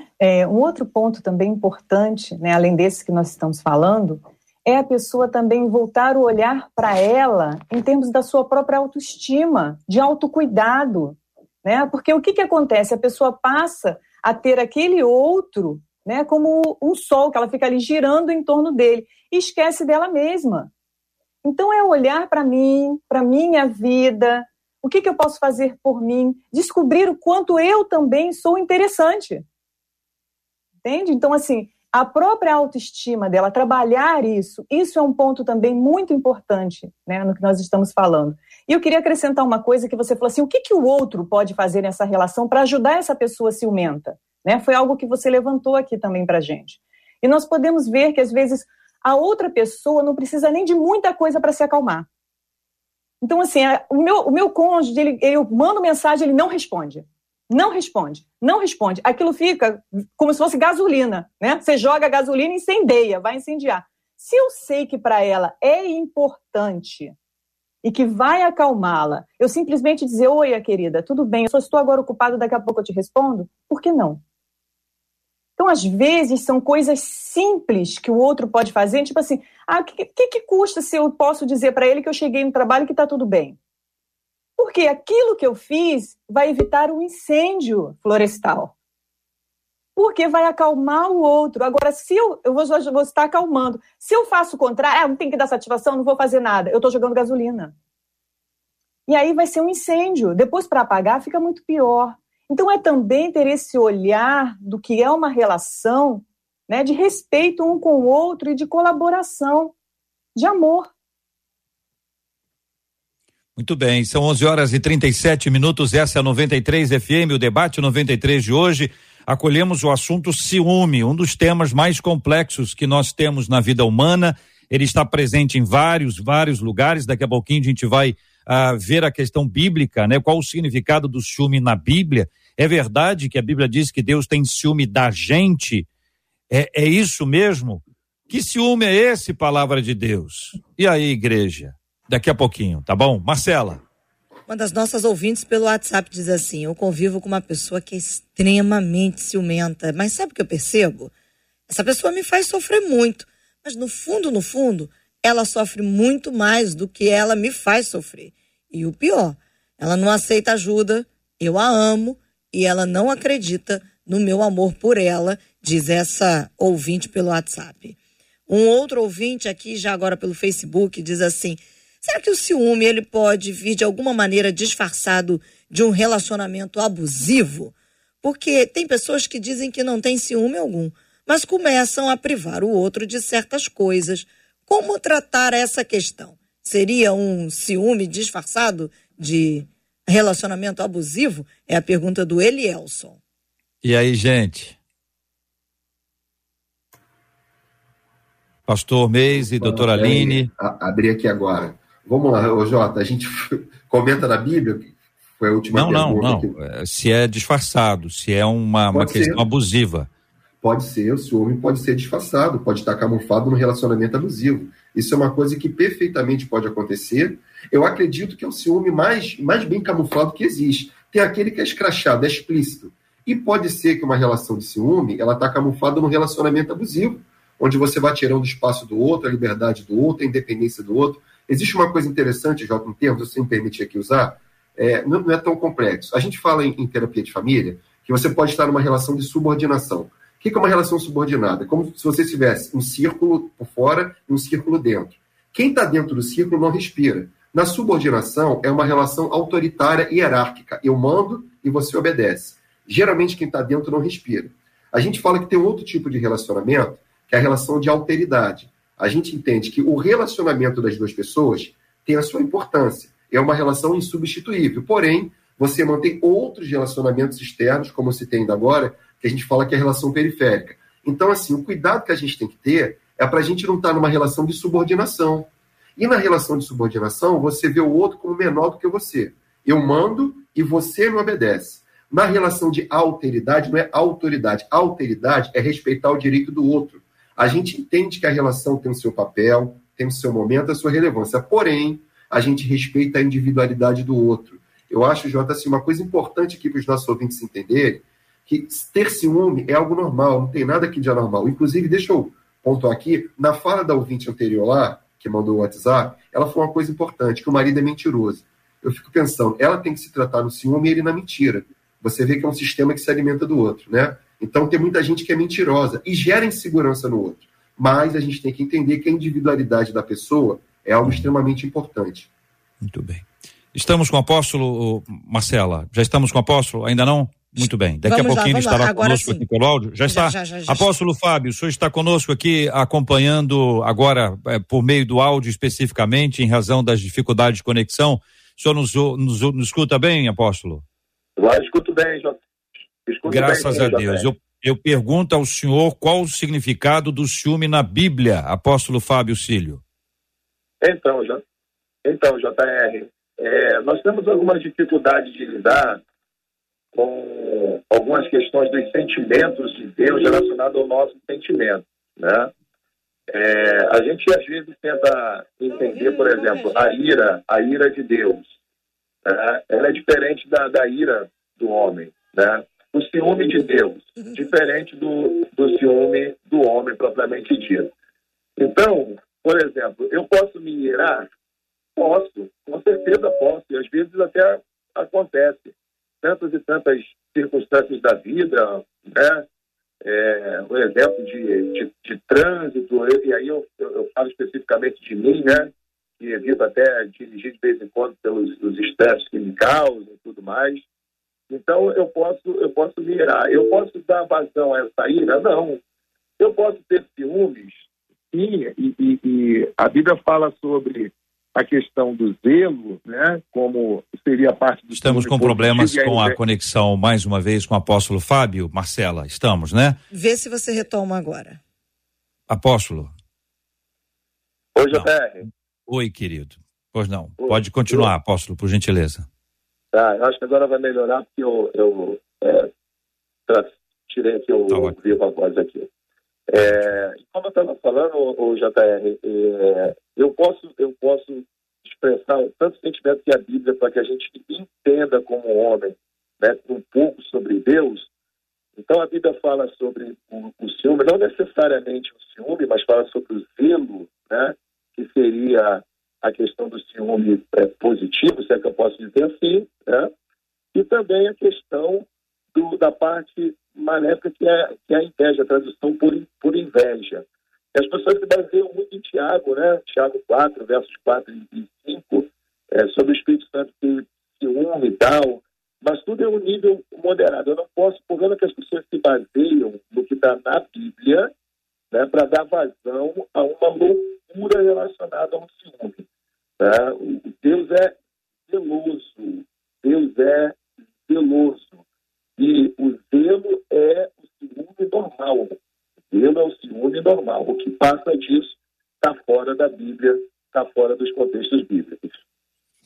É, um outro ponto também importante, né, além desse que nós estamos falando, é a pessoa também voltar o olhar para ela em termos da sua própria autoestima, de autocuidado. Né? Porque o que, que acontece? A pessoa passa a ter aquele outro né, como um sol, que ela fica ali girando em torno dele, e esquece dela mesma. Então é olhar para mim, para minha vida, o que, que eu posso fazer por mim? Descobrir o quanto eu também sou interessante. Entende? Então, assim, a própria autoestima dela, trabalhar isso, isso é um ponto também muito importante né, no que nós estamos falando. E eu queria acrescentar uma coisa que você falou assim: o que, que o outro pode fazer nessa relação para ajudar essa pessoa ciumenta? Né? Foi algo que você levantou aqui também para gente. E nós podemos ver que às vezes a outra pessoa não precisa nem de muita coisa para se acalmar. Então, assim, o meu, o meu cônjuge, ele, eu mando mensagem, ele não responde. Não responde, não responde. Aquilo fica como se fosse gasolina, né? Você joga gasolina e incendeia, vai incendiar. Se eu sei que para ela é importante e que vai acalmá-la, eu simplesmente dizer: Oi, querida, tudo bem, eu só estou agora ocupado, daqui a pouco eu te respondo. Por que não? Então, às vezes, são coisas simples que o outro pode fazer, tipo assim, ah, o que, que, que, custa se eu posso dizer para ele que eu cheguei no trabalho e que está tudo bem? Porque aquilo que eu fiz vai evitar um incêndio florestal. Porque vai acalmar o outro. Agora, se eu, eu vou, vou estar acalmando, se eu faço o contrário, ah, não tem que dar satisfação, não vou fazer nada, eu estou jogando gasolina. E aí vai ser um incêndio. Depois, para apagar, fica muito pior. Então, é também ter esse olhar do que é uma relação né, de respeito um com o outro e de colaboração, de amor. Muito bem, são 11 horas e 37 minutos. Essa é a 93 FM, o debate 93 de hoje. Acolhemos o assunto ciúme, um dos temas mais complexos que nós temos na vida humana. Ele está presente em vários, vários lugares. Daqui a pouquinho a gente vai a ver a questão bíblica, né? Qual o significado do ciúme na Bíblia? É verdade que a Bíblia diz que Deus tem ciúme da gente? É, é isso mesmo? Que ciúme é esse, palavra de Deus? E aí, igreja? Daqui a pouquinho, tá bom? Marcela. Uma das nossas ouvintes pelo WhatsApp diz assim: Eu convivo com uma pessoa que é extremamente ciumenta, mas sabe o que eu percebo? Essa pessoa me faz sofrer muito, mas no fundo, no fundo, ela sofre muito mais do que ela me faz sofrer. E o pior, ela não aceita ajuda, eu a amo e ela não acredita no meu amor por ela, diz essa ouvinte pelo WhatsApp. Um outro ouvinte aqui, já agora pelo Facebook, diz assim: será que o ciúme ele pode vir de alguma maneira disfarçado de um relacionamento abusivo? Porque tem pessoas que dizem que não tem ciúme algum, mas começam a privar o outro de certas coisas como tratar essa questão? seria um ciúme disfarçado de relacionamento abusivo? É a pergunta do Elielson. E aí, gente? Pastor Meis e doutora Aline. Abri aqui agora. Vamos lá, ô Jota, a gente comenta na Bíblia, foi a última não, pergunta. Não, não, não. É, se é disfarçado, se é uma, uma questão abusiva. Pode ser, o ciúme pode ser disfarçado, pode estar camuflado no relacionamento abusivo. Isso é uma coisa que perfeitamente pode acontecer. Eu acredito que é o ciúme mais, mais bem camuflado que existe. Tem aquele que é escrachado, é explícito. E pode ser que uma relação de ciúme ela está camuflada no relacionamento abusivo, onde você vai tirando o espaço do outro, a liberdade do outro, a independência do outro. Existe uma coisa interessante, Jota, em termos, você me permite aqui usar, é, não, não, é tão complexo. A gente fala em, em, terapia de família que você pode estar numa relação de subordinação. O que é uma relação subordinada? É como se você tivesse um círculo por fora e um círculo dentro. Quem está dentro do círculo não respira. Na subordinação, é uma relação autoritária e hierárquica. Eu mando e você obedece. Geralmente, quem está dentro não respira. A gente fala que tem outro tipo de relacionamento, que é a relação de alteridade. A gente entende que o relacionamento das duas pessoas tem a sua importância. É uma relação insubstituível. Porém, você mantém outros relacionamentos externos, como se tem ainda agora, que a gente fala que é a relação periférica. Então, assim, o cuidado que a gente tem que ter é para a gente não estar tá numa relação de subordinação. E na relação de subordinação, você vê o outro como menor do que você. Eu mando e você me obedece. Na relação de alteridade, não é autoridade. Alteridade é respeitar o direito do outro. A gente entende que a relação tem o seu papel, tem o seu momento, a sua relevância. Porém, a gente respeita a individualidade do outro. Eu acho, Jota, assim, uma coisa importante aqui para os nossos ouvintes entenderem, que ter ciúme é algo normal, não tem nada aqui de anormal. Inclusive, deixa eu pontuar aqui, na fala da ouvinte anterior lá, que mandou o WhatsApp, ela falou uma coisa importante, que o marido é mentiroso. Eu fico pensando, ela tem que se tratar no ciúme e ele na mentira. Você vê que é um sistema que se alimenta do outro, né? Então tem muita gente que é mentirosa e gera insegurança no outro. Mas a gente tem que entender que a individualidade da pessoa é algo extremamente importante. Muito bem. Estamos com o apóstolo, Marcela? Já estamos com o apóstolo? Ainda não? Muito bem. Daqui vamos a pouquinho lá, ele estará conosco sim. aqui pelo áudio. Já está? Já, já, já, apóstolo Fábio, o senhor está conosco aqui acompanhando agora é, por meio do áudio especificamente, em razão das dificuldades de conexão. O senhor nos, nos, nos escuta bem, apóstolo? Eu escuto bem, Jota. Graças bem, a Deus. Eu, eu pergunto ao senhor qual o significado do ciúme na Bíblia, apóstolo Fábio Cílio. Então, J... então JR, é, nós temos algumas dificuldades de lidar com algumas questões dos sentimentos de Deus relacionados ao nosso sentimento, né? É, a gente às vezes tenta entender, por exemplo, a ira, a ira de Deus. Né? Ela é diferente da, da ira do homem, né? O ciúme de Deus, diferente do, do ciúme do homem propriamente dito. Então, por exemplo, eu posso me irar? Posso, com certeza posso, e às vezes até acontece. Tantas e tantas circunstâncias da vida, né? É, um exemplo de, de, de trânsito, e aí eu, eu, falo especificamente de mim, né? Que evito até dirigir de vez em quando pelos estresses que me causam e tudo mais. Então eu posso, eu posso virar. Eu posso dar vazão a essa ira? Não. Eu posso ter ciúmes Sim, e, e, e a Bíblia fala sobre a questão do zelo, né, como seria parte do Estamos com problemas com a conexão mais uma vez com o apóstolo Fábio, Marcela, estamos, né? Vê se você retoma agora. Apóstolo. Oi, JR. Oi, querido. Pois não. Oi. Pode continuar, Oi. apóstolo, por gentileza. Tá, eu acho que agora vai melhorar porque eu, eu é, tirei aqui o tá vivo a voz aqui. É, como eu estava falando, o, JR, é, eu posso eu posso expressar tanto sentimento que a Bíblia para que a gente entenda como homem, né, um pouco sobre Deus. Então a Bíblia fala sobre o, o ciúme, não necessariamente o ciúme, mas fala sobre o zelo, né, que seria a questão do ciúme é, positivo, se é que eu posso dizer assim, né, e também a questão do, da parte maléfica que é, que é a inveja, a tradução por, por inveja. E as pessoas se baseiam muito em Tiago, né? Tiago 4, versos 4 e 5, é, sobre o Espírito Santo que ciúme e tal, mas tudo é um nível moderado. Eu não posso, por que as pessoas se baseiam no que está na Bíblia, né, para dar vazão a uma loucura relacionada ao ciúme. Né? Deus é zeloso, Deus é zeloso. E o zelo é o ciúme normal. O zelo é o ciúme normal. O que passa disso está fora da Bíblia, está fora dos contextos bíblicos.